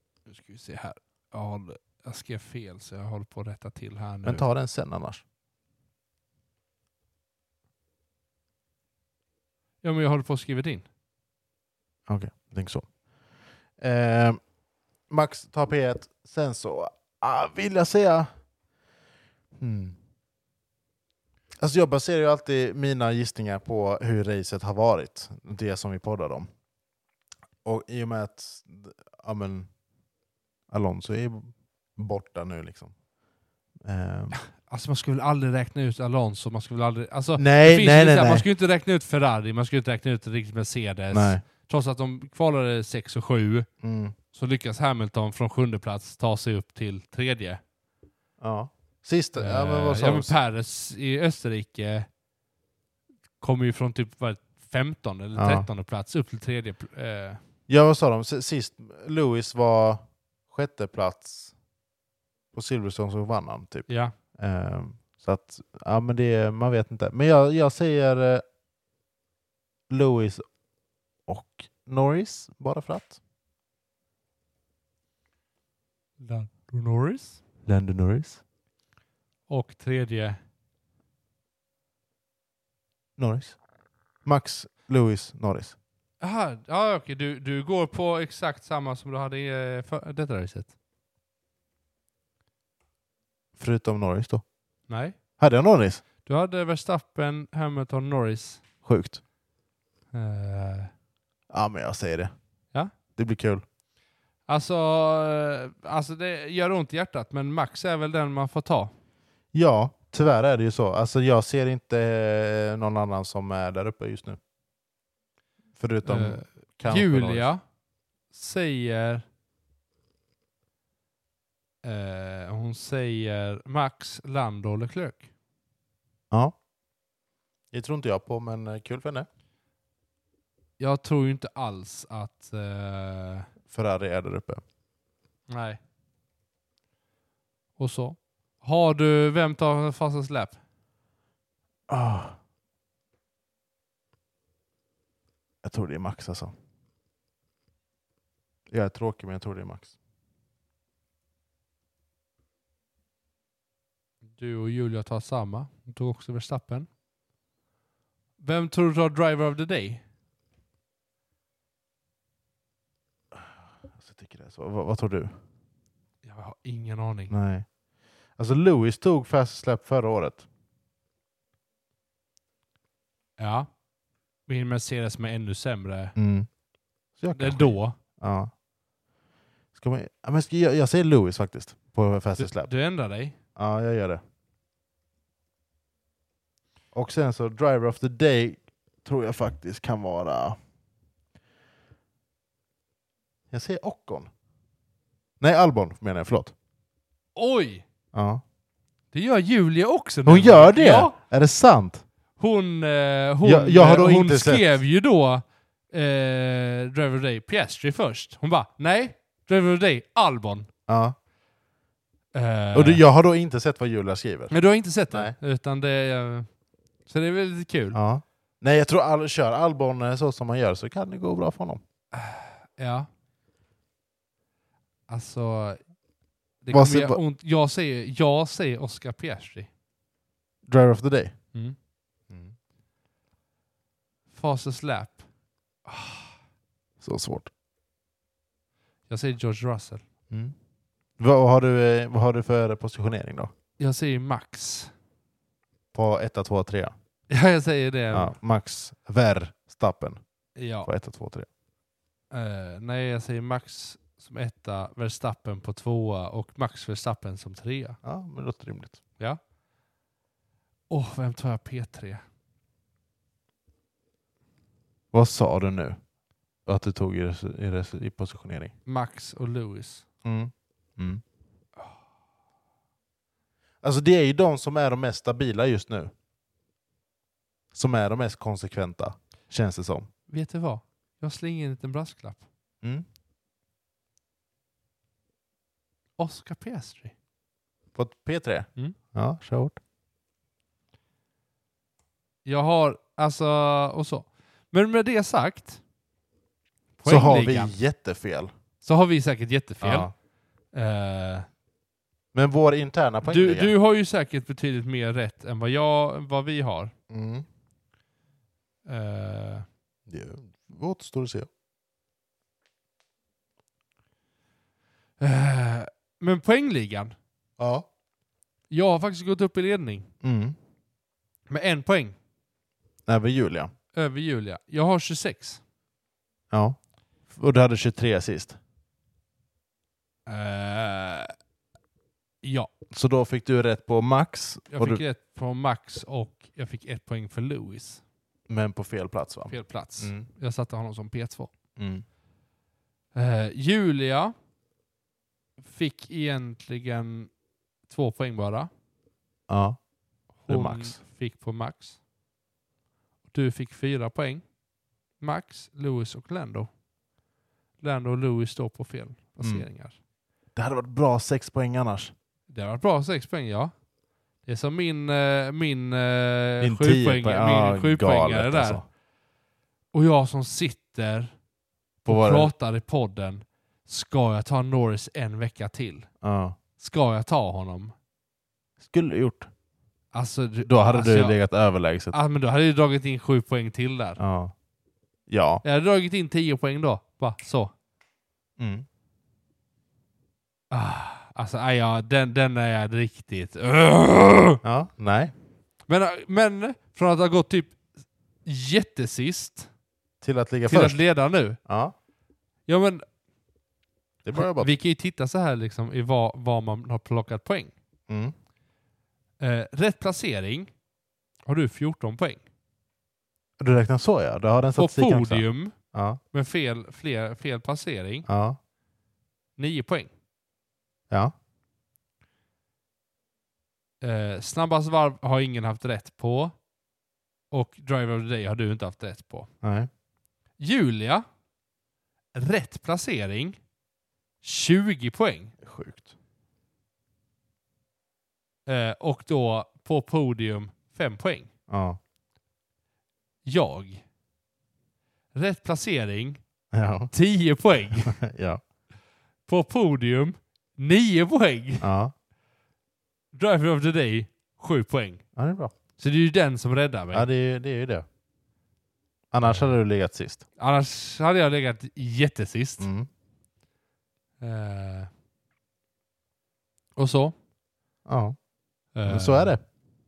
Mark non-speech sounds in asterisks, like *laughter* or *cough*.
nu ska vi se här. Jag, håller, jag skrev fel så jag håller på att rätta till här nu. men ta den sen annars. Ja, men jag håller på att skriva in. Tänk så. Eh, Max tar P1. Sen så ah, vill jag säga... Hmm. Alltså jag baserar ju alltid mina gissningar på hur racet har varit. Det som vi poddade om. Och i och med att ja, men, Alonso är borta nu liksom. *laughs* Eh, Alltså man skulle aldrig räkna ut Alonso, man skulle aldrig... Alltså, det nej, finns nej, vissa- nej, Man nej. skulle inte räkna ut Ferrari, man skulle inte räkna ut riktigt Mercedes. nej. Trots att de kvalade 6 och 7 Mm. så lyckas Hamilton från sjunde plats ta sig upp till tredje. Ja. Sista, ja Eh, men vad sa ja, du? men Perez i Österrike kommer ju från typ vad, 15 eller Ja. 13 plats upp till tredje. pl- Eh, Ja, vad sa de? S- Sist, Lewis var sjätte plats på Silverstone så vann han typ. ja. Ehm, så att, ja men det, man vet inte. Men jag, jag säger eh, Lewis och Norris, bara för att. Lando Norris. Lando Norris? Och tredje. Norris. Max, Lewis, Norris. Aha, ja, okej. Du, du går på exakt samma som du hade i eh, för, detta racet? Förutom Norris då. Nej. Hade jag Norris? Du hade Verstappen, Hamilton, Norris. Sjukt. Eh, Ja men jag säger det. Ja. Det blir kul. alltså, eh, alltså, det gör ont i hjärtat, men Max är väl den man får ta. Ja, tyvärr är det ju så. Alltså, jag ser inte eh, någon annan som är där uppe just nu. Förutom Eh, kanske Norris. Julia säger... Eh, hon säger Max, Lando och Leclerc. Ja. Det tror inte jag på, men eh, kul för henne. Jag tror ju inte alls att... Eh, Ferrari är där uppe. nej. Och så. Har du... Vem tar fasta släp? Ah. Jag tror det är Max alltså. Jag är tråkig, men jag tror det är Max. Du och Julia tar samma. Hon tog också Verstappen. Vem tror du tar Driver of the Day? Alltså, jag tycker det är så. Vad- vad tror du? Jag har ingen aning. Nej. Alltså, Lewis tog Fast Slap förra året. Ja. Min Mercedes med ännu sämre. Så jag Mm. Det är kanske- då. Ja. Ska man, ja, men ska, jag, jag säger Lewis faktiskt på Du, Fastest Lap. du ändrar dig. Ja, jag gör det. Och sen så Driver of the Day tror jag faktiskt kan vara... Jag säger Ockon. Nej, Albon menar jag. Förlåt. Oj! Ja. Det gör Julia också nu. Hon gör det! Ja. Är det sant? Hon, eh, hon, Jag- jag har då eh, hon inte sett. skrev ju då eh, Driver of the Day Piastri först. Hon bara nej, Driver of the Day Albon. Ja. Eh, Och du, jag har då inte sett vad Julia skriver. Men du har inte sett den? Nej. Utan det, är, eh, så det är väl lite kul. Ja. Nej, jag tror all, kör Albon eh, så som man gör så kan det gå bra för honom. Ja. Alltså... Det Vad kommer ser- göra vad- ont. Jag säger, jag säger Oscar Piastri. Driver of the Day. Mm. Fastest lap. Så svårt. Jag säger George Russell. Mm. Vad, vad, har du, eh, vad har du för positionering då? Jag säger Max. *laughs* På 1, 2, 3? Ja, jag säger det. Ja, Max Verstappen Eh. Ja. på 1, 2, 3. Eh, nej, jag säger Max som etta, Verstappen på tvåa och Max Verstappen som trea. Ja, men det låter rimligt. Åh, vem tar jag P3? Vad sa du nu? Att du tog i, res- i, res- i positionering? Max och Lewis. Mm. Alltså det är ju de som är de mest stabila just nu. Som är de mest konsekventa, känns det som. Mm. Vet du vad? Jag slänger in en liten brasklapp. Oscar Piastri. På ett P3? Mm. Ja, kör hårt. Jag har, alltså, och så. Men med det sagt, Så har vi poängligan, jättefel. så har vi säkert jättefel. Ja. Eh, Men vår interna du, poängliga. du har ju säkert betydligt mer rätt än vad, jag, vad vi har. Mm. Eh, Det återstår att se. Eh, Men poängligan. Ja. Jag har faktiskt gått upp i ledning Mm. med en poäng Även Julia. över Julia. Jag har 26. Ja. Och du hade 23 sist. Eh, ja, Så då fick du rätt på max, jag och fick du, ett på Max och jag fick ett poäng för Lewis. men på fel plats va? Fel plats. Mm. Jag satte honom som P2. Mm. Eh, Julia fick egentligen två poäng bara. Ja. Det är Hon max. fick på max. Du fick fyra poäng. Max, Lewis och Lando. Lando och Lewis står på fel Mm. placeringar. Det hade varit bra sex poäng annars. Det var bra sex poäng, ja. Det är som min, eh, min, eh, Din sjupoäng- 10 poäng. min sjupoängare där. alltså. Och jag som sitter På och vad det- pratar i podden. Ska jag ta Norris en vecka till? Ja. Ska jag ta honom? Skulle gjort. Alltså, du- Då hade alltså, du jag- Ah. legat överlägset. Ja, men då hade jag dragit in sju poäng till där. Ja. Ja. Jag hade dragit in tio poäng då. Bara så. Mm. Ah, alltså, aj, ja, den, den är jag riktigt... Ja. Nej. Men, men från att ha gått typ jättesist Till att ligga till först. att leda nu. ja. Ja, men, Det är bra jobbat. vi kan ju titta så här liksom i vad, vad man har plockat poäng. Mm. Eh, rätt placering har du 14 poäng. Du räknar så ja. Du har den På statistiken också. podium Ja. med fel, fler, fel placering, Ja. 9 poäng. Ja. Eh, snabbast varv har ingen haft rätt på. Och Driver of the Day har du inte haft rätt på. Nej. Julia, rätt placering, 20 poäng. Sjukt. Eh, och då på podium, 5 poäng. Ja. Jag, rätt placering, *laughs* Ja. 10 poäng. ja. På podium, 9 poäng. Ja. Driver of the Day, 7 poäng. Ja, det är bra. Så det är ju den som räddar mig. Ja, det är, ju- det är ju det. Annars hade du legat sist. Annars hade jag legat jättesist. Mm. Eh, och så. Ja, Eh, men så är det.